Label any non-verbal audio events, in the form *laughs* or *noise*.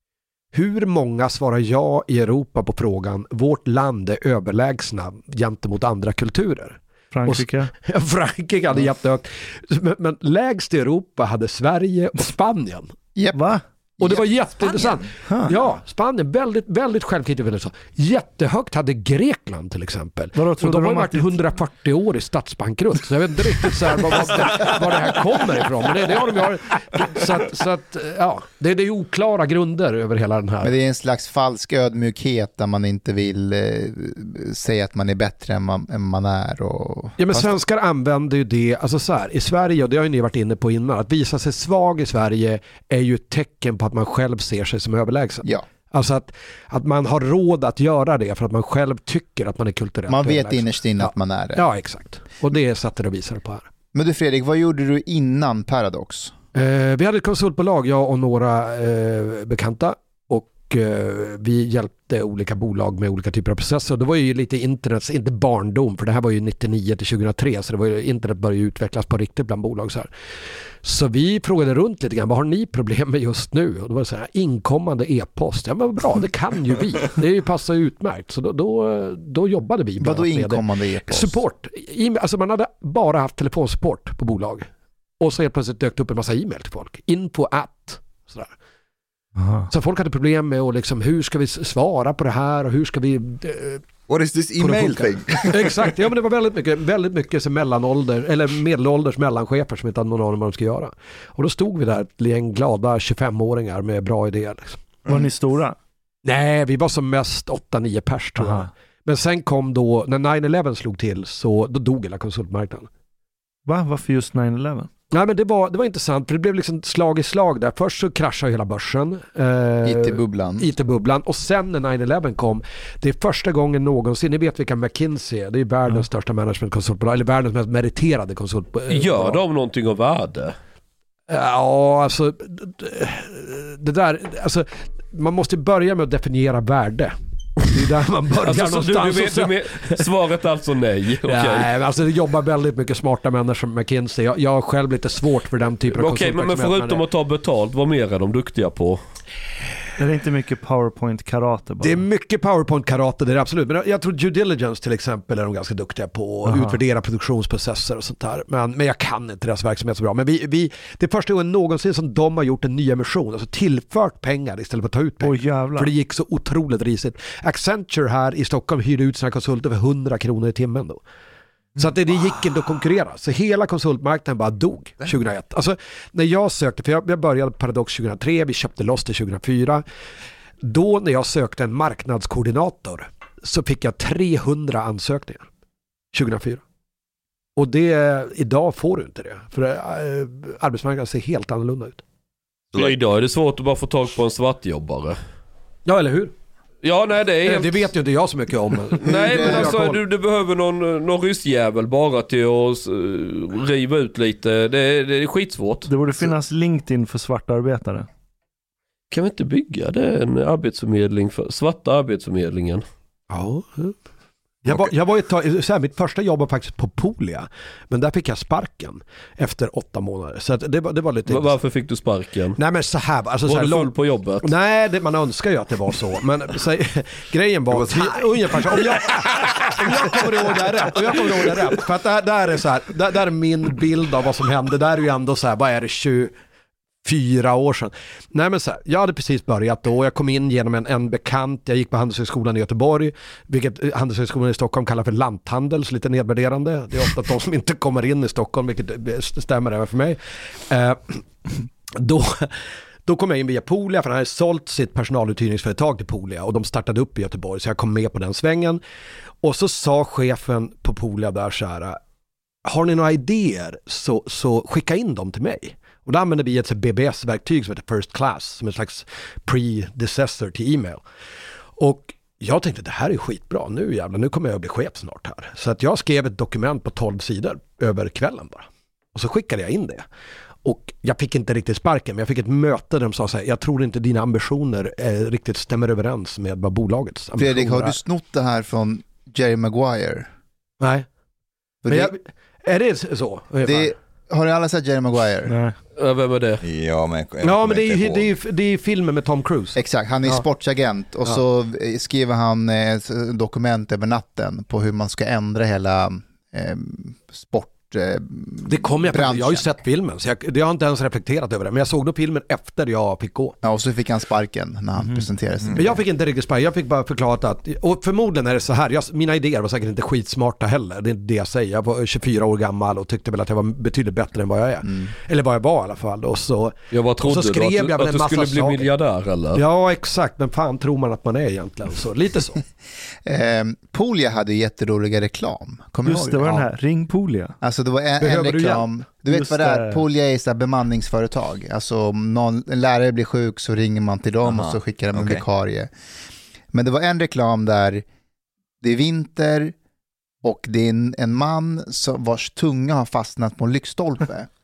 hur många svarar ja i Europa på frågan vårt land är överlägsna gentemot andra kulturer? Frankrike. *laughs* Frankrike hade jättehögt. Men, men lägst i Europa hade Sverige och Spanien. Japp. Va? Och det var jätteintressant. Huh. Ja, Spanien, väldigt, väldigt självkritiskt. Jättehögt hade Grekland till exempel. Vadå, och de har ju varit det- 140 år i statsbankrutt. Så jag vet inte riktigt så här, var, var, var det här kommer ifrån. Men det, det har de ju så att, så att, ja, det, det är oklara grunder över hela den Men här. det är en slags falsk ödmjukhet där man inte vill eh, säga att man är bättre än man, än man är. Och... Ja men svenskar använder ju det, alltså så här, i Sverige, och det har ju ni varit inne på innan, att visa sig svag i Sverige är ju ett tecken på att man själv ser sig som överlägsen. Ja, Alltså att, att man har råd att göra det för att man själv tycker att man är kulturellt man vet överlägsen. innerst inne Ja. att man är det. Ja, exakt. Och det är sättet att visa det på här. Men du Fredrik, vad gjorde du innan Paradox? Eh, vi hade ett konsultbolag, jag och några eh, bekanta. Eh, vi hjälpte olika bolag med olika typer av processer. Det var ju lite internets, inte barndom, för det här var ju 99 till 2003, så det var ju, internet började utvecklas på riktigt bland bolag. Så, här. så vi frågade runt lite grann, vad har ni problem med just nu? Och då var det så här, inkommande e-post. Ja men bra, det kan ju vi. Det är ju passar ju utmärkt. Så då, då, då jobbade vi. Vadå inkommande e-post? Support. E- Alltså man hade bara haft telefonsupport på bolag. Och så helt plötsligt dök det upp en massa e-mail till folk. Info at. Sådär. Aha. Så folk hade problem med att liksom, hur ska vi svara på det här och hur ska vi... eh, What is this email thing? *laughs* Exakt, ja men det var väldigt mycket, väldigt mycket så mellanålder, eller medelålders mellanchefer som inte hade någon aning om vad de ska göra. Och då stod vi där, ett gäng glada 25-åringar med bra idéer. Liksom. Var ni stora? Nej, vi var som mest 8-9 pers tror jag. Aha. Men sen kom då, när 9-11 slog till, så då dog hela konsultmarknaden. Va? Varför just 9-11? Nej men det var, det var intressant för det blev liksom slag i slag där. Först så kraschade hela börsen. Eh, IT-bubblan. IT-bubblan och sen när 9-11 kom, det är första gången någonsin, ni vet vilka McKinsey är, det är världens Ja. största managementkonsultbolag, eller världens mest meriterade konsultbolag. Gör de någonting av värde? Ja, alltså det, det där, alltså man måste börja med att definiera värde. Det är där man börjar Alltså, så du, du, någonstans. vet, sen- du men, svaret är alltså nej? Okej. Nej, men alltså det jobbar väldigt mycket smarta människor som McKinsey. Jag, jag har själv lite svårt för den typen av Okej, men, men konsultverksamhet, förutom att ta betalt, vad mer är de duktiga på? Är det inte mycket powerpoint-karate bara? Det är mycket powerpoint-karate, det är det absolut. Men jag tror due diligence till exempel är de ganska duktiga på. Att utvärdera produktionsprocesser och sånt där. Men, men jag kan inte deras verksamhet så bra. Men vi, vi, det är första gången någonsin som de har gjort en ny emission. Alltså tillfört pengar istället för att ta ut pengar. Åh jävlar. För det gick så otroligt risigt. Accenture här i Stockholm hyrde ut sina konsulter för 100 kronor i timmen då. Så att det, det gick inte att konkurrera. Så hela konsultmarknaden bara dog 2001. Alltså när jag sökte, för jag, jag började Paradox 2003, vi köpte loss det 2004. Då när jag sökte en marknadskoordinator så fick jag 300 ansökningar 2004. Och det, idag får du inte det. För äh, arbetsmarknaden ser helt annorlunda ut. Ja, idag är det svårt att bara få tag på en svartjobbare. Ja, eller hur? Ja, nej det är helt... Det vet ju inte jag så mycket om. *laughs* Nej men alltså du, du behöver någon, någon ryssjävel bara till att uh, riva ut lite. Det, är- det är skitsvårt. Det borde finnas LinkedIn för svarta arbetare. Kan vi inte bygga det? En arbetsförmedling för svarta arbetsförmedlingen. Ja. Jag var, jag var ett tag, så här, mitt första jobb var faktiskt på Polia. Men där fick jag sparken efter åtta månader. Så det, var, det var lite... Va- Varför fick du sparken? Nej men så här, alltså så Var här du full på jobbet? Nej, det, man önskar ju att det var så. Men så, *laughs* grejen var, vi, ungefär så, om jag, om jag kommer ihåg det här rätt, om jag kommer ihåg det här rätt, för att det här, det här är så här, det, det här är min bild av vad som hände, det här är ju ändå så här, vad är det, 24 år sedan. Nej men så här, jag hade precis börjat då, jag kom in genom en, en bekant, jag gick på Handelshögskolan i Göteborg, vilket eh, Handelshögskolan i Stockholm kallar för lanthandel, så lite nedvärderande. Det är ofta de som inte kommer in i Stockholm, vilket eh, stämmer även för mig. Eh, då, då kom jag in via Polia, för han hade sålt sitt personaluthyrningsföretag till Polia och de startade upp i Göteborg, så jag kom med på den svängen. Och så sa chefen på Polia där så här, har ni några idéer så, så skicka in dem till mig. Och då använder vi ett BBS-verktyg som heter First Class, som en slags predecessor till e-mail. Och jag tänkte det här är skitbra, nu jävlar, nu kommer jag att bli chef snart här. Så att jag skrev ett dokument på 12 sidor över kvällen bara. Och så skickade jag in det. Och jag fick inte riktigt sparken, men jag fick ett möte där de sa så här, jag tror inte dina ambitioner eh, riktigt stämmer överens med vad bolagets ambitioner Fredrik, har är." du snott det här från Jerry Maguire? Nej. För Men det, jag, är det så? ungefär? det, Har ni alla sett Jerry Maguire? Nej. Ja, Vem är det? Ja, men, Ja, men det är det är, ju- det är ju filmen med Tom Cruise. Exakt, han är Ja. sportsagent och Ja. så skriver han eh, dokument över natten på hur man ska ändra hela eh, sport... Eh, Det kommer jag på. Jag har ju sett filmen, så jag, jag har inte ens reflekterat över det. Men jag såg då filmen efter jag fick gå. Ja, och så fick han sparken när han presenterade sig. Men jag fick inte riktigt spark, jag fick bara förklarat att, och förmodligen är det så här, jag, mina idéer var säkert inte skitsmarta heller, det är inte det jag säger. Jag var 24 år gammal och tyckte väl att jag var betydligt bättre än vad jag är. Eller vad jag var i alla fall. Och så, Jag bara Och trodde så du skrev att, jag du, att du massa skulle bli saker. miljardär eller? ja exakt, men fan tror man att man är egentligen? Så, lite så. *laughs* Eh, Polia hade jätteroliga reklam. Kommer du Just det, var den Ja. här. Ring Polia. Alltså det var en, en Behöver du reklam. Du, vet vad det är? det. Polia är så här bemanningsföretag. Alltså om någon, en lärare blir sjuk så ringer man till dem Aha, och så skickar de en okej. vikarie. Men det var en reklam där det är vinter och det är en, en man som, vars tunga har fastnat på en lyktstolpe.